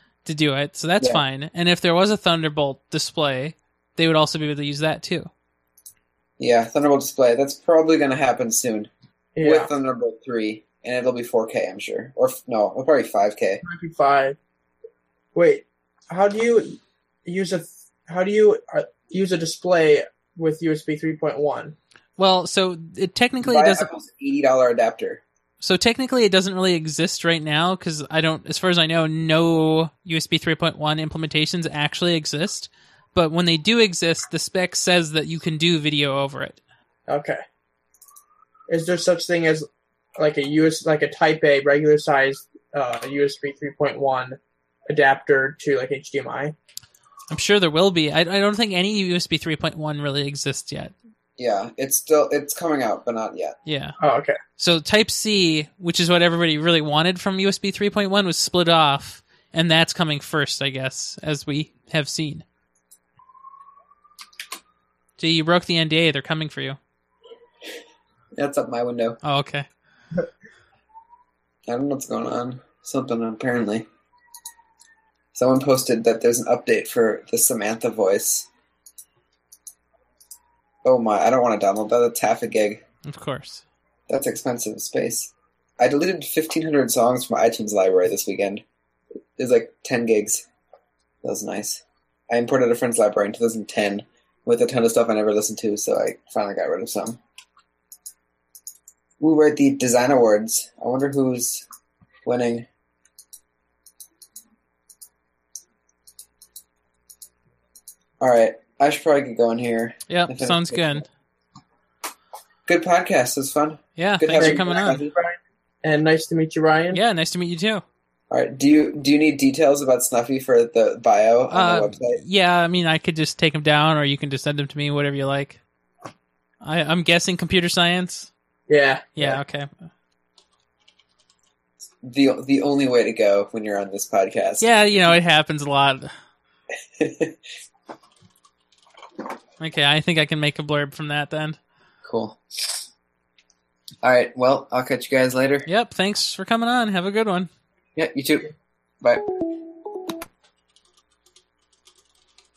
to do it so that's Yeah. fine and if there was a thunderbolt display they would also be able to use that too Yeah, Thunderbolt display. That's probably going to happen soon. Yeah, with Thunderbolt 3, and it'll be 4K, I'm sure. Or f- no, well, probably 5K. might be five. Wait, how do you use a th- how do you uh, use a display with USB three point one? Well, so it technically Buy doesn't. Apple's $80 adapter. So technically, it doesn't really exist right now because I don't, as far as I know, no USB 3.1 implementations actually exist. But when they do exist, the spec says that you can do video over it. Okay. Is there such thing as like a US like a Type A regular size uh, USB 3.1 adapter to like HDMI? I'm sure there will be. I, I don't think any USB 3.1 really exists yet. Yeah, it's still it's coming out, but not yet. Yeah. Oh, okay. So Type C, which is what everybody really wanted from USB 3.1, was split off, and that's coming first, I guess, as we have seen. Gee, you broke the NDA. They're coming for you. That's up my window. Oh, okay. I don't know what's going on. Something apparently. Someone posted that there's an update for the Samantha voice. Oh my! I don't want to download that. That's half a gig. Of course. That's expensive space. I deleted 1,500 songs from my iTunes library this weekend. It's like 10 gigs. That was nice. I imported a friend's library in 2010 with a ton of stuff I never listened to, so I finally got rid of some. We were at the Design Awards. I wonder who's winning. All right, I should probably get going here. Yep. Sounds good. Good podcast. It was fun. Yeah. Good Oh, thanks having for coming you on. back. And nice to meet you, Ryan. Yeah. Nice to meet you too. All right. Do you do you need details about Snuffy for the bio on the Uh, website? yeah. I mean, I could just take them down, or you can just send them to me, whatever you like. I, I'm guessing computer science. Yeah. Yeah. Okay. The the only way to go when you're on this podcast. Yeah. You know, it happens a lot. Okay. I think I can make a blurb from that then. cool. All right. Well, I'll catch you guys later. Yep. Thanks for coming on. Have a good one. Yeah. You too. Bye.